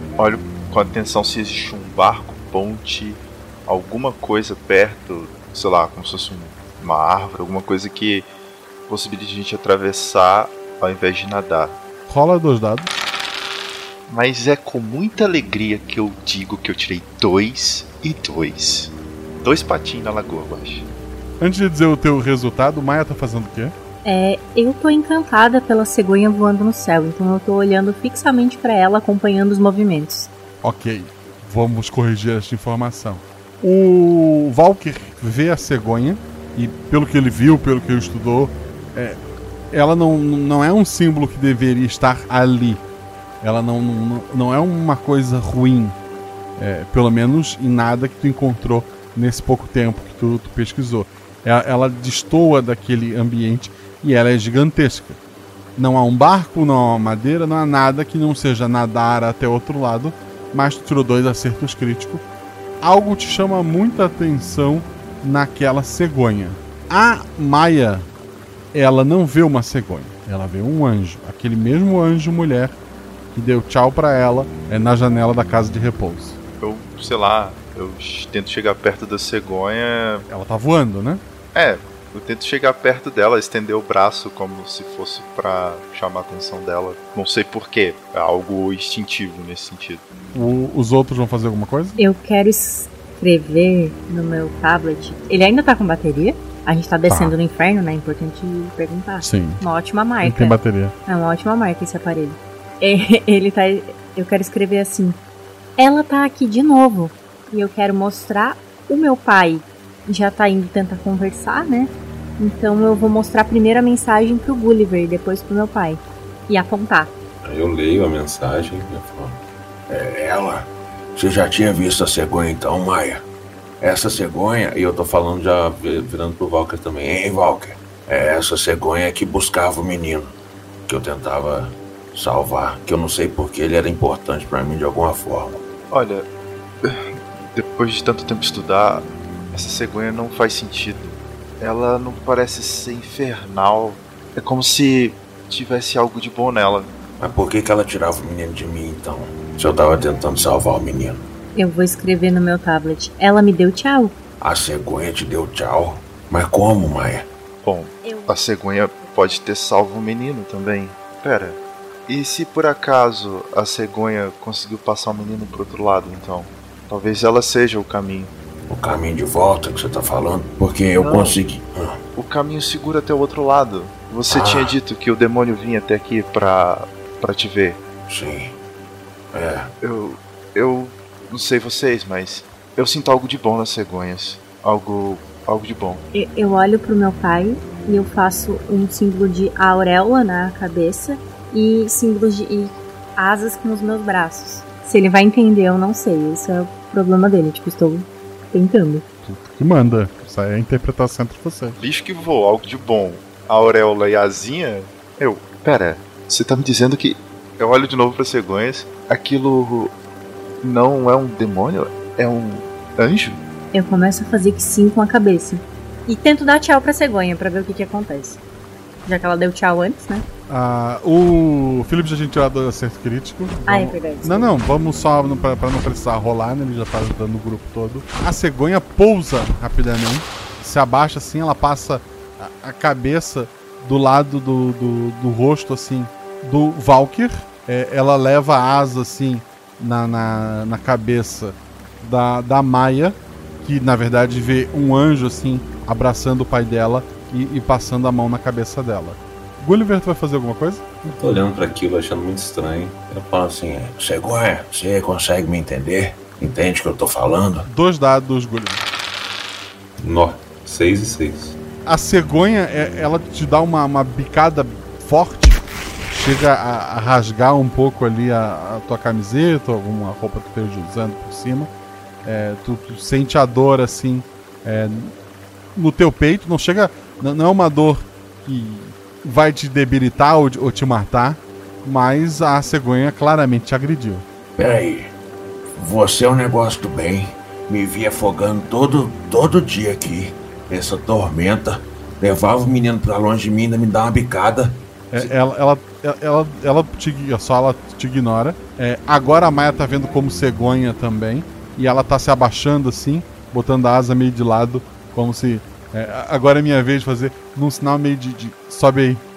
Olho com atenção se existe um barco, ponte, alguma coisa perto, sei lá, como se fosse um- uma árvore, alguma coisa que possibilite a gente atravessar ao invés de nadar. Rola dois dados. Mas é com muita alegria que eu digo que eu tirei dois e dois. Dois patinhos na lagoa, eu acho. Antes de dizer o teu resultado, Maia tá fazendo o quê? É, eu tô encantada pela cegonha voando no céu, então eu tô olhando fixamente pra ela, acompanhando os movimentos. Ok, vamos corrigir esta informação. O Valkyr vê a cegonha e, pelo que ele viu, pelo que ele estudou, é, ela não, não é um símbolo que deveria estar ali. Ela não, não, não é uma coisa ruim, é, pelo menos em nada que tu encontrou nesse pouco tempo que tu, tu pesquisou. Ela, ela destoa daquele ambiente e ela é gigantesca. Não há um barco, não há uma madeira, não há nada que não seja nadar até outro lado, mas tu tirou dois acertos críticos. Algo te chama muita atenção naquela cegonha. A Maia, ela não vê uma cegonha, ela vê um anjo, aquele mesmo anjo mulher que deu tchau pra ela é na janela da casa de repouso. Eu, sei lá, eu tento chegar perto da cegonha. Ela tá voando, né? É, eu tento chegar perto dela, estender o braço como se fosse pra chamar a atenção dela. Não sei porquê, é algo instintivo nesse sentido. O- os outros vão fazer alguma coisa? Eu quero escrever no meu tablet. Ele ainda tá com bateria? A gente tá descendo Tá. no inferno, né? É importante perguntar. Sim. Uma ótima marca. tem bateria. É uma ótima marca esse aparelho. É, Ele tá. Eu quero escrever assim. Ela tá aqui de novo. E eu quero mostrar o meu pai. Já tá indo tentar conversar, né? Então eu vou mostrar primeiro a mensagem pro Gulliver, depois pro meu pai. E apontar. Aí eu leio a mensagem e eu falo. É ela? Você já tinha visto a cegonha então, Maia? Essa cegonha, E eu tô falando já vi- virando pro Walker também. hein, Walker? É essa cegonha que buscava o menino. Que eu tentava salvar. Que eu não sei porque ele era importante pra mim de alguma forma. Olha, depois de tanto tempo estudar, essa cegonha não faz sentido. Ela não parece ser infernal. É como se tivesse algo de bom nela. Mas por que, que ela tirava o menino de mim então? Se eu tava tentando salvar o menino. Eu vou escrever no meu tablet. Ela me deu tchau. A cegonha te deu tchau. Mas como, Maia? Bom, a cegonha pode ter salvo o menino também. Pera, e se por acaso a cegonha conseguiu passar o menino pro outro lado, então? Talvez ela seja o caminho. O caminho de volta que você tá falando? Porque eu Não. consegui. Ah, O caminho segura até o outro lado. Você Ah. tinha dito que o demônio vinha até aqui pra, pra te ver. Sim. É. Eu. Eu. Não sei vocês, mas. Eu sinto algo de bom nas cegonhas. Algo. Algo de bom. Eu- olho pro meu pai e eu faço um símbolo de auréola na cabeça e símbolos de e asas nos meus braços. Se ele vai entender, eu não sei. Esse é o problema dele. Tipo, estou tentando. Que manda. Isso aí é a interpretação entre vocês. Bicho que voa, algo de bom. A auréola e a asinha. Eu. Pera, você tá me dizendo que. Eu olho de novo para cegonhas. Aquilo. Não é um demônio? É um anjo? Eu começo a fazer que sim com a cabeça. E tento dar tchau pra cegonha pra ver o que, que acontece. Já que ela deu tchau antes, né? Ah, o Felipe já tinha tirado acerto crítico. Ah, é verdade. Não, não, vamos só no- pra, pra não precisar rolar, né? Ele já tá ajudando o grupo todo. A cegonha pousa rapidamente, se abaixa assim, ela passa a, a cabeça do lado do, do, do rosto, assim, do Valkyr. É, ela leva a asa, assim, na, na, na cabeça da, da Maia, que na verdade vê um anjo, assim, abraçando o pai dela e, e passando a mão na cabeça dela. Gulliver, tu vai fazer alguma coisa? Eu tô olhando para aquilo, achando muito estranho. Eu falo assim: Cegonha, você consegue me entender? Entende o que eu tô falando? Dois dados, Gulliver. Nó, 6 e 6. A cegonha, é- ela te dá uma, uma bicada forte chega a, a rasgar um pouco ali a, a tua camiseta, alguma roupa que tu esteja usando por cima. É, tu, tu sente a dor assim é, no teu peito, não chega. Não, não é uma dor que vai te debilitar ou, ou te matar, mas a cegonha claramente te agrediu. Peraí. Você é um negócio do bem. Me vi afogando todo, todo dia aqui. Essa tormenta. Levava o menino pra longe de mim, ainda me dá uma bicada. É, ela, ela, ela, ela te, só ela te ignora. É, agora a Maia tá vendo como cegonha também. E ela tá se abaixando assim, botando a asa meio de lado, como se. é, agora é minha vez de fazer num sinal meio de, de- Sobe aí.